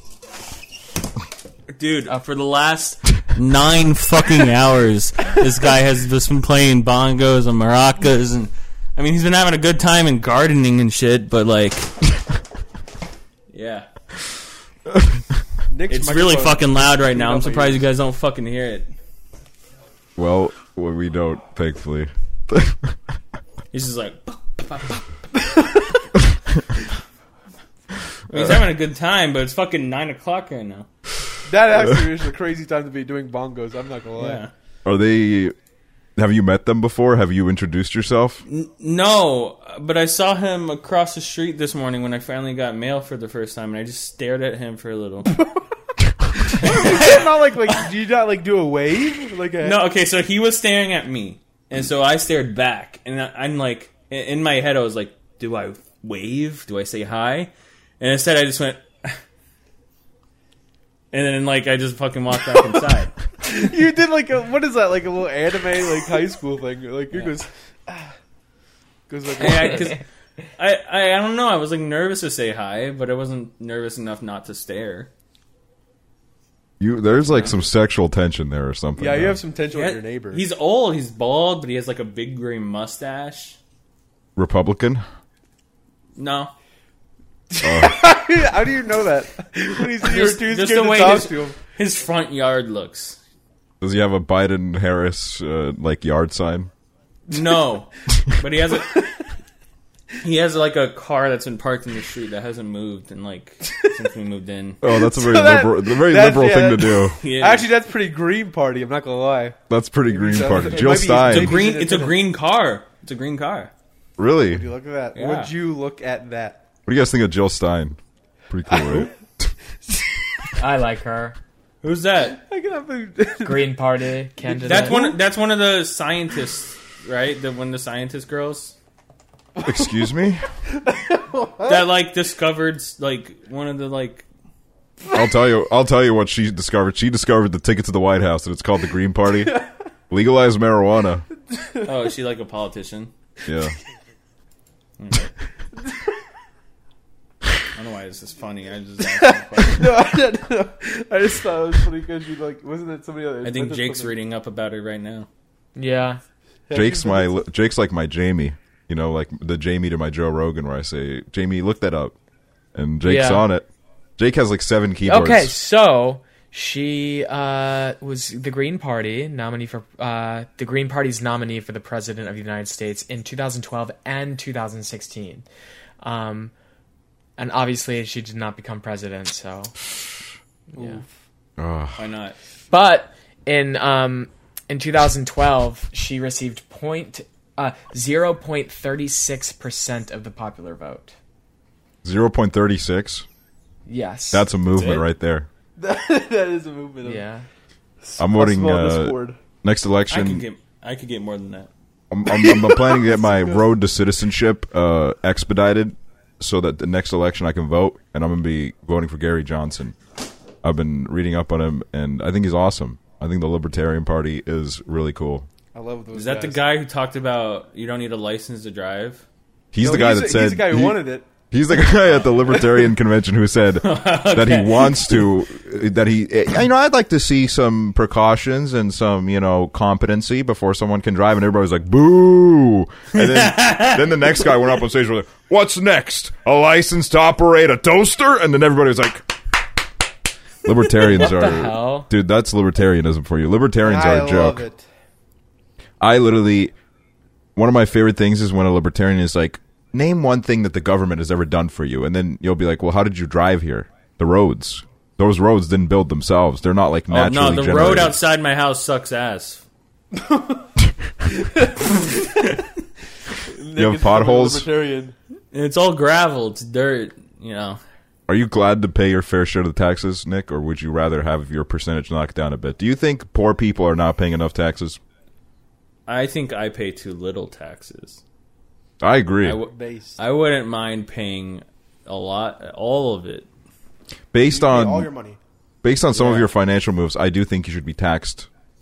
Dude, uh, for the last nine fucking hours, this guy has just been playing bongos and maracas, and I mean, he's been having a good time in gardening and shit. But like, yeah, Nick's it's really microphone- fucking loud right now. Up I'm my surprised you ears. guys don't fucking hear it. Well, well, we don't, thankfully. He's just like, he's having a good time, but it's fucking nine o'clock right now. that actually is a crazy time to be doing bongos. I'm not gonna lie. Yeah. Are they? Have you met them before? Have you introduced yourself? No, but I saw him across the street this morning when I finally got mail for the first time, and I just stared at him for a little. Is it not like like do you not like do a wave like a no, okay, so he was staring at me, and so I stared back, and I- I'm like, in- in my head, I was like, do I wave? Do I say hi? And instead, I just went, and then like I just fucking walked back inside. you did like a, what is that like a little anime like high school thing like you goes ah. goes like Yeah, 'cause I, I I don't know. I was like nervous to say hi, but I wasn't nervous enough not to stare. You there's like some sexual tension there or something. yeah you man. have some tension with Yeah, your neighbor He's old. He's bald, but he has like a big gray mustache. Republican. No, how do you know that when he's your Just- dude's just getting the to way talk his- to him his front yard looks. Does he have a Biden Harris uh, like yard sign? No, but he has a. He has like a car that's been parked in the street that hasn't moved in like since we moved in. Oh, that's a very that- liberal, the very that's- liberal yeah, thing to that- do. Yeah. actually that's pretty green party I'm not gonna lie That's pretty green so. party. It Jill might be- Stein, it's a Maybe green. he's It's a gonna- green car. It's a green car. really? you What look at that Yeah. would you look at that do you guys think of Jill Stein? Pretty cool, right? I like her. Who's that? I cannot believe Green Party candidate. That's one. That's one of the scientists, right? The one of the scientist girls Excuse me. that like discovered like one of the like I'll tell you. I'll tell you what she discovered. She discovered the ticket to the White House, and it's called the Green Party. Legalize marijuana. Oh, is she like a politician? Yeah. I don't know why this is funny. I just asked a question. no I don't know I just thought it was funny because you like wasn't that somebody else I think Jake's reading up about her right now. Yeah. Jake's my. li- Jake's like my Jamie. You know, like the Jamie to my Joe Rogan, where I say, "Jamie, look that up," and Jake's Yeah. on it. Jake has like seven keyboards. Okay, so she uh, was the Green Party nominee for uh, the Green Party's nominee for the president of the United States in 2012 and 2016. Um, and obviously, she did not become president. So, yeah. Ugh. Why not? But in um, in 2012, she received point uh, zero point thirty six percent of the popular vote. Zero point thirty six. Yes, That's a movement it? right there. that is a movement of- yeah. I'm I'll voting smell this uh, word. next I could election. get I could get more than that. I'm, I'm, I'm planning to get my road to citizenship uh, expedited so that the next election I can vote, and I'm going to be voting for Gary Johnson. I've been reading up on him, and I think he's awesome. I think the Libertarian Party is really cool. I love those Is that the guys. guy who talked about you don't need a license to drive? He's No, the guy he's that a- said he's the guy who he- wanted it. He's the guy at the Libertarian Convention who said that he wants to, that he, eh, you know, I'd like to see some precautions and some, you know, competency before someone can drive. And everybody was like, boo. And then, then the next guy went up on stage and was like, what's next? A license to operate a toaster? And then everybody was like, Libertarians are, hell? dude, that's libertarianism for you. Libertarians are I a love joke. it. I literally one of my favorite things is when a libertarian is like, name one thing that the government has ever done for you, and then you'll be like, well, how did you drive here? The roads. Those roads didn't build themselves. They're not like Oh, naturally no, the road generated. outside my house sucks ass. Nick have is becoming a potholes? Libertarian. And it's all gravel. It's dirt. You know. Are you glad to pay your fair share of the taxes, Nick, or would you rather have your percentage knocked down a bit? Do you think poor people are not paying enough taxes? I think I pay too little taxes. I agree. I, w- Based. I wouldn't mind paying a lot, all of it. based Pay all your on money. based on some of your financial moves, I do think you should be taxed